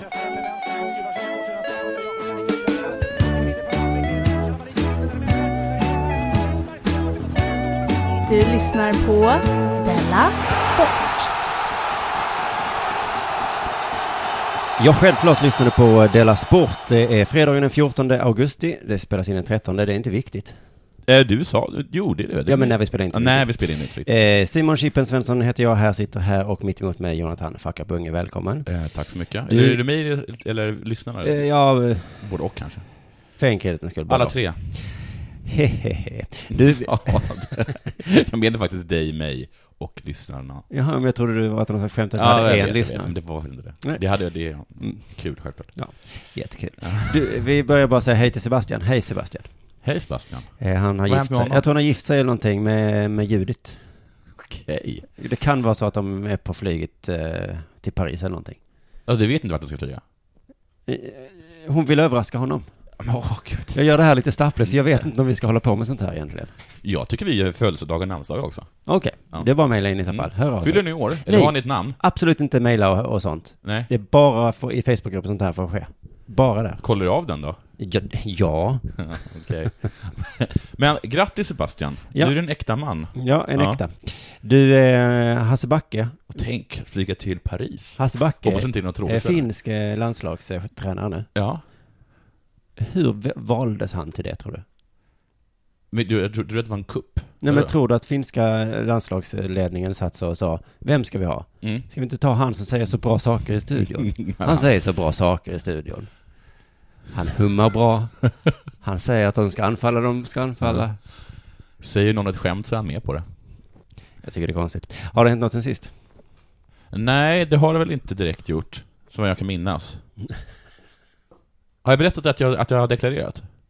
Du lyssnar på Della Sport. Jag självklart lyssnade på eh, Della Sport. Det är fredagen den 14 augusti. Det spelas in den 13. Det är inte viktigt. Eh, du sa, jo det är det. Ja, men när vi spelar in. Ja, när vi spelar in Netflix. Eh, Simon Chippen Svensson heter jag, här sitter här och mitt emot mig Jonathan Facka Bunge, välkommen. Eh, tack så mycket. Du- Är det mig eller- eller lyssnarna? Eh, ja, eh, Både och kanske. för enkelhetens skull. bara Alla då. tre. Hehehe. Du, Ja, jag menar faktiskt dig, mig och lyssnarna. jaha, men jag trodde du var att någon slags skämt att du hade en jag vet, jag vet, lyssnare. men det var väl inte det. Nej. Det hade jag, det är mm, kul självklart. Jättekul. Du, vi börjar bara säga hej till Sebastian. Hej Sebastian. Hej Sebastian. Eh, han har Vad har gift hänt med sig. honom? Jag tror han har gift sig eller någonting med, med Judith. Okej. Det kan vara så att de är på flyget eh, till Paris eller någonting. Alltså, du vet inte vart du ska flyga? Eh, Hon vill överraska honom. Men, åh, gud. Jag gör det här lite stappligt för jag Mm. vet inte om vi ska hålla på med sånt här egentligen. Jag tycker vi gör födelsedagar och namnsdagar också. Okej, Ja. Mm. det är bara att mejla in i så fall. Hör av Fyller dig. ni år? Eller Nej. har ni ett namn? Absolut inte mejla och, och sånt. Nej. Det är bara för, i Facebookgruppen sånt här får ske. Bara där. Kollar du av den då? Ja. Ja, Okej. Men grattis Sebastian. Ja. Nu är du en äkta man. ja en Ja. äkta. Du, eh, Hasse Backe. Och tänk, flyga till Paris. Hasse Backe Hoppas inte det är något är tråkigt. finsk eh, landslagstränare nu. Ja. Hur v- valdes han till det tror du? Men du, jag tror- du att det var en kupp? Nej Eller? men tror du att finska landslagsledningen satt så och sa, vem ska vi ha? Mm. Ska vi inte ta han som säger så bra saker i studion? Han säger så bra saker i studion. Han hummar bra. Han säger att de ska anfalla, de ska anfalla. Säger någon ett skämt så är han med på det. Jag tycker det är konstigt. Har det hänt något sen sist? Nej, det har det väl inte direkt gjort. Som jag kan minnas. Har jag berättat att jag, att jag har deklarerat?